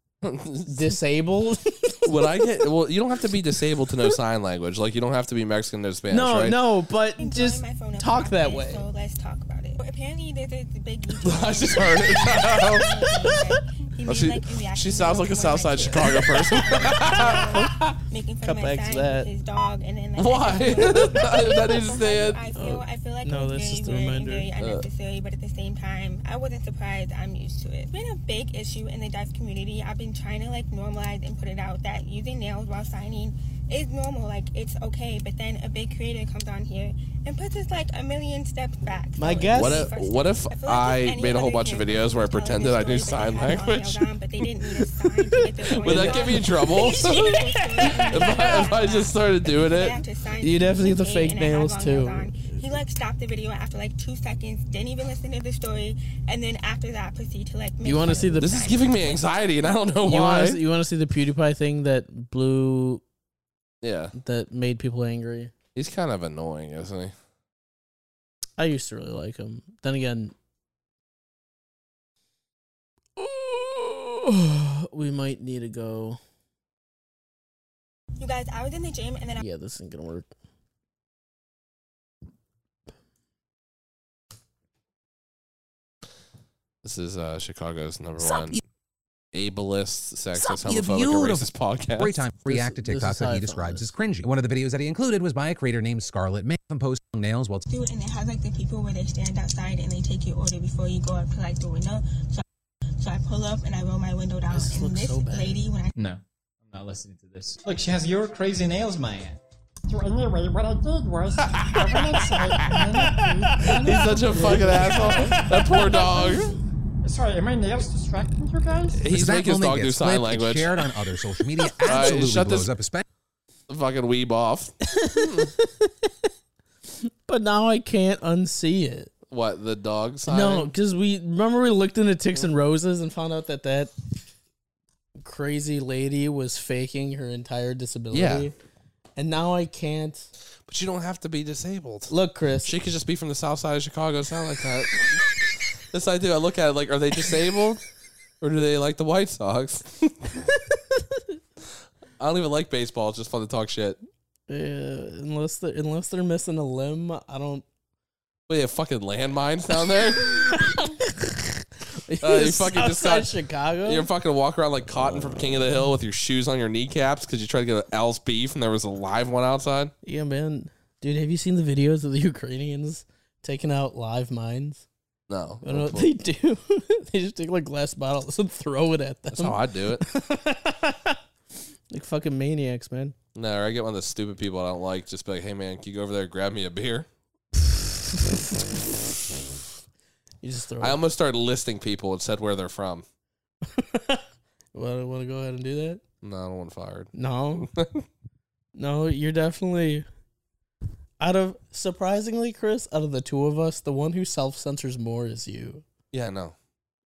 disabled. Would I get? Well, you don't have to be disabled to know sign language. Like you don't have to be Mexican to know Spanish. no, right? no, but blowing just my phone up talk about that this, way. So let's talk about it. But apparently, there's this big YouTube. I just heard it. He Oh, made, she, like, a reaction she video sounds like to a one of Southside my Chicago person. kids Making fun Cut of back my to sign that. with his dog, and then like, Why? I just- that is I dead. feel, I feel like No, it was that's very just a weird reminder. and very Uh. unnecessary, but at the same time, I wasn't surprised. I'm used to it. It's been a big issue in the dive community. I've been trying to like normalize and put it out that using nails while signing is normal, like it's okay. But then a big creator comes on here and puts us like a million steps back. My it's guess- What the if first what if step. feel like I any made a whole other bunch of kid videos where I could tell pretended this I knew story, sign but they had it all language? nailed down, but they didn't need a sign to get their Would point that give across. me trouble? if, I, if I just started doing it, You definitely get the fake nails, too. He like stopped the video after like two seconds, didn't even listen to the story, and then after that proceed to like. make You want to fun see of the this is giving me anxiety, and I don't know you why. want to you want to see the PewDiePie thing that blew yeah, that made people angry? he's kind of annoying, isn't he? I used to really like him. Then again, we might need to go. You guys, I was in the gym and then I Yeah, this isn't gonna work. This is uh, Chicago's number Sup, one you- ableist, sexist, Sup, you homophobic, and beautiful- racist podcast. Every time This- react to this is TikToks how that I he found describes this. as cringy. One of the videos that he included was by a creator named Scarlett May and posts nails while do, and it has like the people where they stand outside and they take your order before you go up to like the window. So, so I pull up and I roll my window down, This and looks this so bad. lady when I No, I'm not listening to this. Look, she has your crazy nails, Maya. So anyway, what I did was I went outside and I played- He's such a fucking asshole. That poor dog. Sorry, am my nails distracting you guys? He's So that making his moment dog do gets sign clipped, language. shared on other social media. Absolutely shut blows this- up, especially Fucking weeb off. But now I can't unsee it. What the dog sign? No, because we remember we looked into Ticks Mm. and Roses and found out that that crazy lady was faking her entire disability. Yeah. And now I can't but you don't have to be disabled. look, Chris. She could just be from the south side of Chicago. and Sound like that. this I do. I look at it like, are they disabled, or do they like the White Sox? I don't even like baseball. It's just fun to talk shit. Yeah, unless they're unless they're missing a limb, I don't. What, you have fucking landmines down there? Uh, you fucking just Southside got- Chicago. you ever fucking walk around like Cotton from King of the Hill with your shoes on your kneecaps because you tried to get an Al's beef and there was a live one outside? Yeah, man. Dude, have you seen the videos of the Ukrainians taking out live mines? No. I don't know what they do. they just take like glass bottles and throw it at them. That's how I do it. like fucking maniacs, man. No, or I get one of the stupid people I don't like. Just be like, hey man, can you go over there and grab me a beer? You just throw. I it. almost started listing people and said where they're from. Want to want to go ahead and do that? No, I don't want fired. No, no, you're definitely out of surprisingly, Chris. Out of the two of us, the one who self censors more is you. Yeah, no.